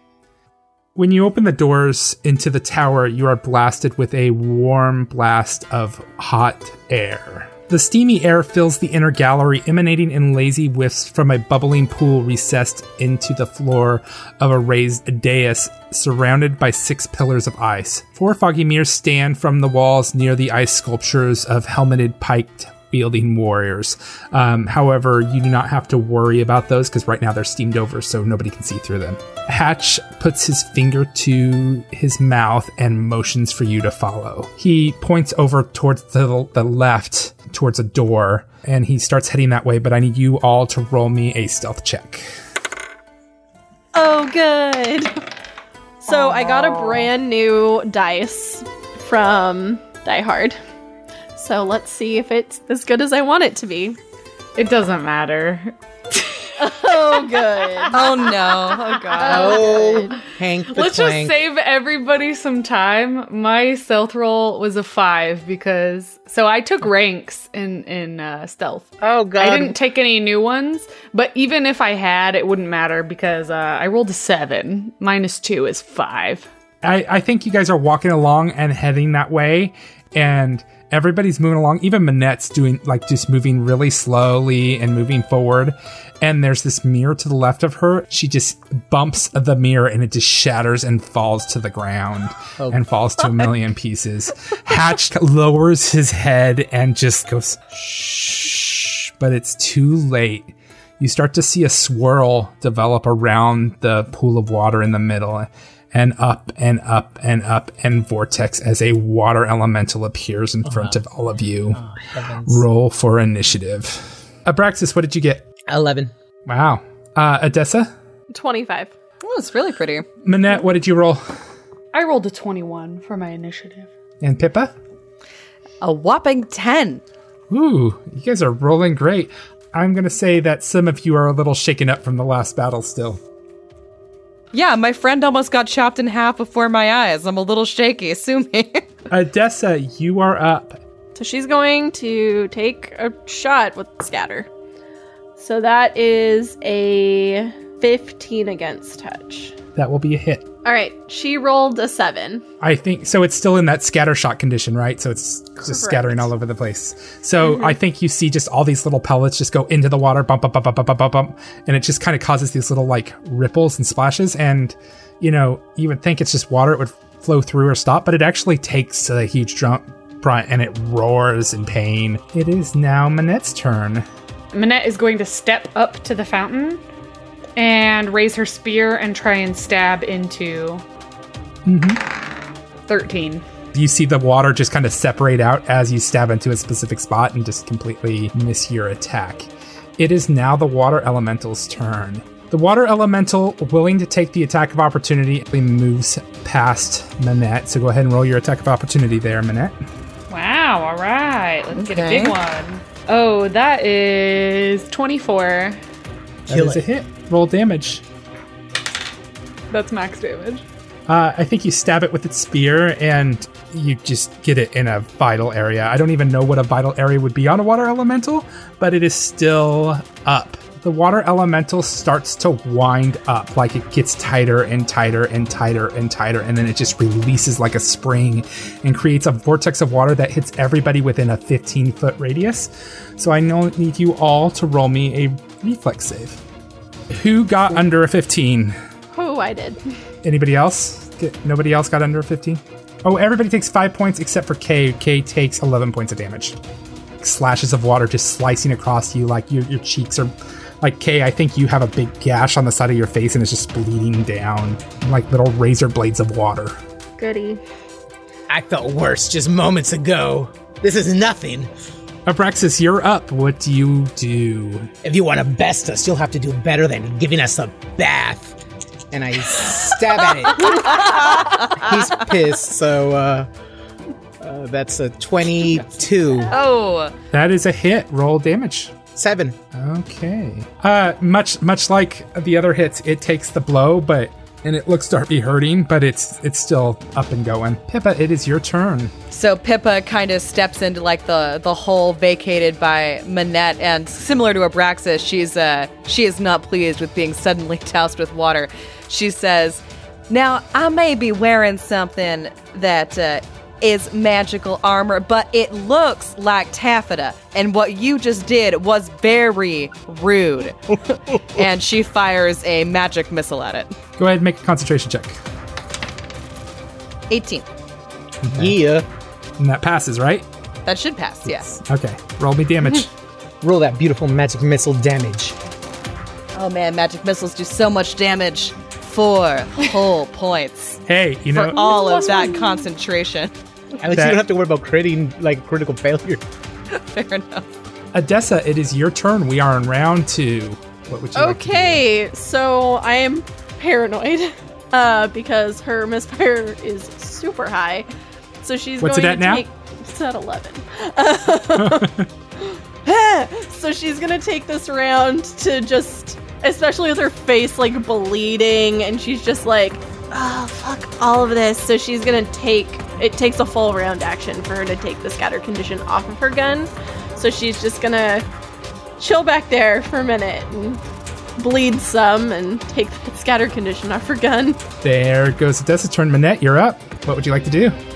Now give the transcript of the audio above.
When you open the doors into the tower, you are blasted with a warm blast of hot air. The steamy air fills the inner gallery, emanating in lazy whiffs from a bubbling pool recessed into the floor of a raised dais surrounded by six pillars of ice. Four foggy mirrors stand from the walls near the ice sculptures of helmeted piked wielding warriors. Um, however, you do not have to worry about those because right now they're steamed over, so nobody can see through them. Hatch puts his finger to his mouth and motions for you to follow. He points over towards the, the left, towards a door, and he starts heading that way. But I need you all to roll me a stealth check. Oh, good. So I got a brand new dice from Die Hard. So let's see if it's as good as I want it to be. It doesn't matter. Oh, good. Oh no! Oh god! Oh, Hank the Let's Clank. just save everybody some time. My stealth roll was a five because so I took ranks in in uh, stealth. oh God! I didn't take any new ones, but even if I had, it wouldn't matter because uh, I rolled a seven. Minus two is five. I, I think you guys are walking along and heading that way, and everybody's moving along. Even Manette's doing like just moving really slowly and moving forward. And there's this mirror to the left of her. She just bumps the mirror and it just shatters and falls to the ground oh and falls to a million pieces. Hatch lowers his head and just goes, shh, but it's too late. You start to see a swirl develop around the pool of water in the middle and up and up and up and vortex as a water elemental appears in front of all of you. Roll for initiative. Abraxas, what did you get? Eleven. Wow. Uh, Odessa? 25. Oh, it's really pretty. Manette, what did you roll? I rolled a twenty-one for my initiative. And Pippa? A whopping ten. Ooh, you guys are rolling great. I'm going to say that some of you are a little shaken up from the last battle still. Yeah, my friend almost got chopped in half before my eyes. I'm a little shaky. Sue me. Odessa, you are up. So she's going to take a shot with scatter. So that is a 15 against touch. That will be a hit. All right, she rolled a seven. I think so. It's still in that scatter shot condition, right? So it's just Correct. scattering all over the place. So mm-hmm. I think you see just all these little pellets just go into the water, bump, bump, bump, bump, bump, bump, bump, and it just kind of causes these little like ripples and splashes. And you know, you would think it's just water; it would flow through or stop, but it actually takes a huge jump, and it roars in pain. It is now Manette's turn. Manette is going to step up to the fountain and raise her spear and try and stab into. Mm-hmm. 13. You see the water just kind of separate out as you stab into a specific spot and just completely miss your attack. It is now the water elemental's turn. The water elemental, willing to take the attack of opportunity, moves past Manette. So go ahead and roll your attack of opportunity there, Manette. Wow, all right. Let's get a big one. Oh, that is 24. That Kill is a hit. Roll damage. That's max damage. Uh, I think you stab it with its spear and you just get it in a vital area. I don't even know what a vital area would be on a water elemental, but it is still up. The water elemental starts to wind up, like it gets tighter and tighter and tighter and tighter, and then it just releases like a spring and creates a vortex of water that hits everybody within a 15 foot radius. So I know need you all to roll me a reflex save. Who got under a 15? Oh, I did. Anybody else? Get, nobody else got under a 15? Oh, everybody takes five points except for K. K takes 11 points of damage. Slashes of water just slicing across you like your, your cheeks are. Like, K, I think you have a big gash on the side of your face and it's just bleeding down like little razor blades of water. Goody. I felt worse just moments ago. This is nothing. Abraxas, you're up. What do you do? If you want to best us, you'll have to do better than giving us a bath. And I stab at it. He's pissed, so uh, uh, that's a 22. Oh, That is a hit. Roll damage. Seven. Okay. Uh, much much like the other hits, it takes the blow, but and it looks to be hurting, but it's it's still up and going. Pippa, it is your turn. so Pippa kind of steps into like the the hole vacated by Manette, and similar to Abraxas, she's uh she is not pleased with being suddenly doused with water. She says, "Now I may be wearing something that uh, is magical armor, but it looks like taffeta, and what you just did was very rude." and she fires a magic missile at it. Go ahead and make a concentration check. 18. Yeah. And that passes, right? That should pass. Yes. Okay. Roll me damage. Roll that beautiful magic missile damage. Oh man, magic missiles do so much damage. Four whole points hey, you for know all of that concentration. At least That- you don't have to worry about critting, like critical failure. Fair enough. Odessa, it is your turn. We are in round two. What would you like to do? Okay, so I am paranoid uh, because her misfire is super high. So she's What's it going at to now? take. It's at 11. so she's going to take this round to just, especially with her face like bleeding, and she's just like, oh, fuck all of this. So she's going to take. It takes a full round action for her to take the scatter condition off of her gun. So she's just going to chill back there for a minute and bleed some and take the scatter condition off her gun. There goes the Odessa's turn. Manette, you're up. What would you like to do?